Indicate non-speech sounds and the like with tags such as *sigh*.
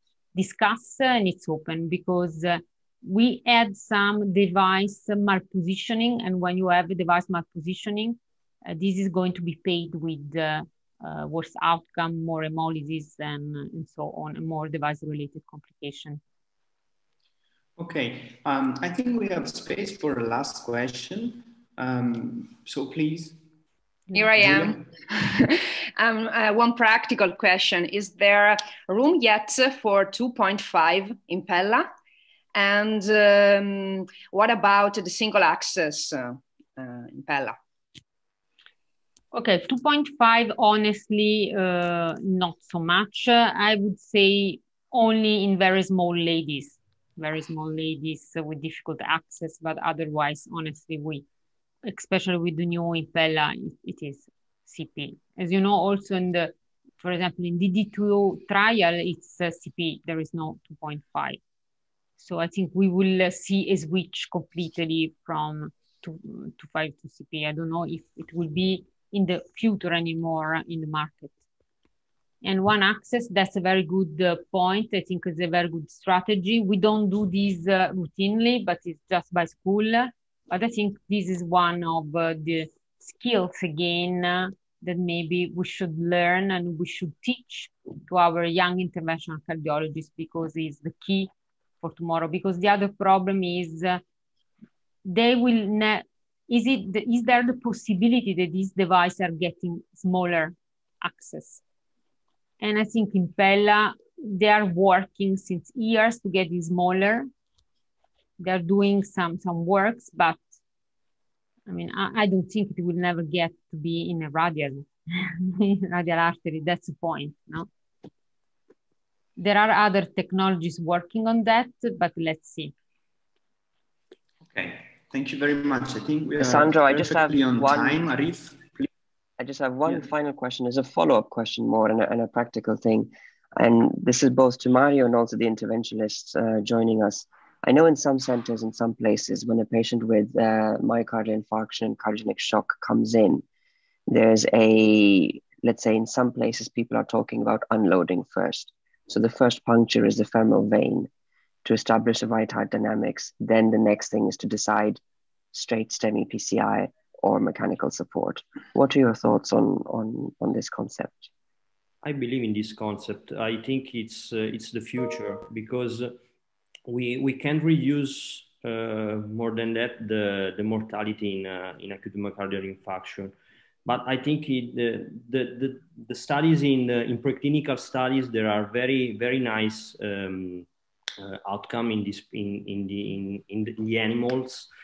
discussed and it's open because uh, we add some device malpositioning and when you have a device malpositioning uh, this is going to be paid with uh, uh worse outcome more hemolysis and, and so on and more device related complication okay um, i think we have space for a last question um, so please here I am. *laughs* um, uh, one practical question. Is there room yet for 2.5 Impella? And um, what about the single access uh, uh, Impella? Okay, 2.5, honestly, uh, not so much. I would say only in very small ladies, very small ladies with difficult access, but otherwise, honestly, we especially with the new Impella, it is CP. As you know, also in the, for example, in DTU trial, it's uh, CP. There is no 2.5. So I think we will uh, see a switch completely from to, to 5 to CP. I don't know if it will be in the future anymore in the market. And one access, that's a very good uh, point. I think it's a very good strategy. We don't do this uh, routinely, but it's just by school but I think this is one of uh, the skills again uh, that maybe we should learn and we should teach to our young interventional cardiologists because it's the key for tomorrow. Because the other problem is uh, they will ne- is it the, is there the possibility that these devices are getting smaller access? And I think Impella they are working since years to get it smaller they're doing some some works, but I mean, I, I don't think it will never get to be in a radial *laughs* radial artery. That's the point, no? There are other technologies working on that, but let's see. Okay, thank you very much. I think we are Sandro, I just have on one, time. Arif, please. I just have one Yeah. final question. As a follow-up question, more and a, and a practical thing, and this is both to Mario and also the interventionists uh, joining us. I know in some centers, in some places, when a patient with uh, myocardial infarction and cardiogenic shock comes in, there's a, let's say in some places, people are talking about unloading first. So the first puncture is the femoral vein to establish the right heart dynamics. Then the next thing is to decide straight STEMI PCI or mechanical support. What are your thoughts on, on, on this concept? I believe in this concept. I think it's uh, it's the future because we we can reduce uh, more than that the the mortality in uh, in acute myocardial infarction. But I think it, the, the, the studies in the, in preclinical studies there are very very nice um, uh, outcome in this in in the in, in the, animals,